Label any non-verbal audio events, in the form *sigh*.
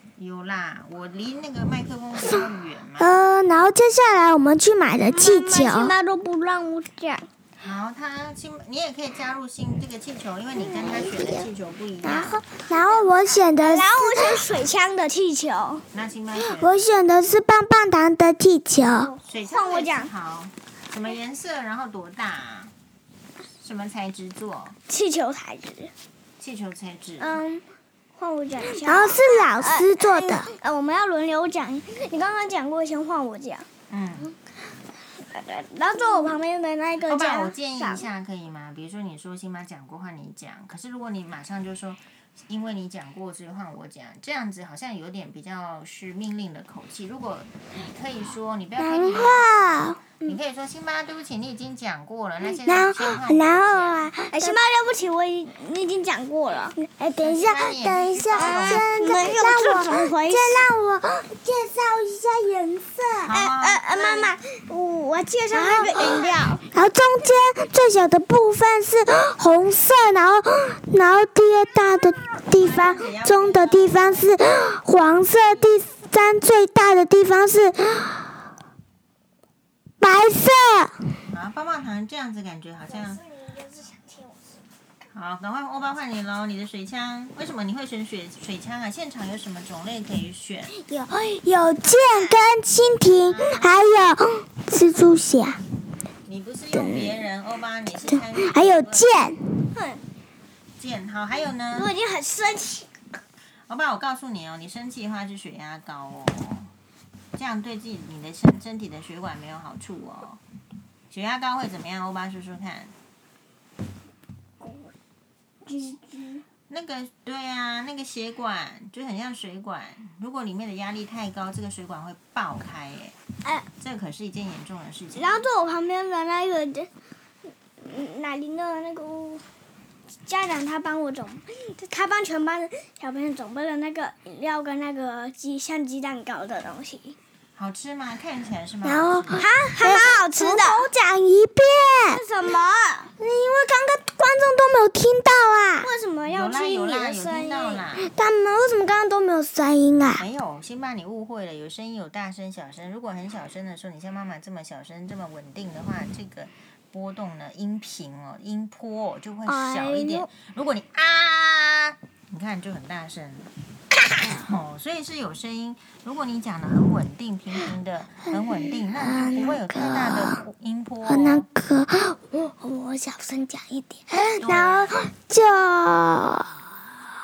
有啦，我离那个麦克风比较远嘛。呃，然后接下来我们去嗯买了气球，妈辛巴都不让我讲。好，他新你也可以加入新这个气球，因为你跟他选的气球不一然样。后然后我选的然是后我选水枪的气球，那新巴选我选的是棒棒糖的气球，水上换我讲好，什么颜色，然后多大、啊什么材质做？气球材质。气球材质。嗯，换我讲一下。然后是老师做的呃。呃，我们要轮流讲。你刚刚讲过，先换我讲。嗯，呃然后坐我旁边的那个老板，讲。我建议一下可以吗？比如说你说新妈讲过话，你讲。可是如果你马上就说，因为你讲过，所以换我讲，这样子好像有点比较是命令的口气。如果你可以说，你不要太紧张。哦，你可以说辛巴，对不起，你已经讲过了。那现在然先换后我然后讲，啊，哎，辛巴，对不起，我已你已经讲过了。哎，等一下，等一下，先让我怎么回先事？让我介绍一下颜色。好呃啊呃呃，妈那你妈，我我介绍那个饮料。然后中间最小的部分是红色，然后然后第二大的地方中的地方是黄色，第三最大的地方是白色。啊，棒棒糖这样子感觉好像好，赶快欧巴换你喽！你的水枪，为什么你会选水水枪啊？现场有什么种类可以选？有有剑跟蜻蜓，还有蜘蛛侠，你不是用别人，欧巴，你是参与还有剑。嗯哼，剑。好，还有呢？我已经很生气。欧巴，我告诉你哦，你生气的话是血压高哦，这样对自己你的身身体的血管没有好处哦。血压高会怎么样？欧巴说说看。吱吱那个对啊，那个血管就很像水管，如果里面的压力太高，这个水管会爆开耶。哎，这可是一件严重的事情。然后坐我旁边的那个嗯奶铃的那个家长，他帮我总，他帮全班的小朋友准备了那个饮料跟那个鸡像鸡蛋糕的东西，好吃吗？看起来是吗？然后呃啊，还蛮好吃重的。头讲一遍，为什么？因为刚刚观众都没有听到啊，为什么要有啦听有你啦，的有声听音？到啦。他们为什么刚刚都没有声音啊？ *laughs* 没有，辛巴，你误会了，有声音有大声、小声。如果很小声的时候，你像妈妈这么小声、这么稳定的话，这个波动呢，音频哦，音波、哦、就会小一点。哎呦如果你啊，你看就很大声。哦，所以是有声音。如果你讲的很稳定、平平的、很稳定，那不会有太大的音波、和那哦。个我我小声讲一点，对然后就我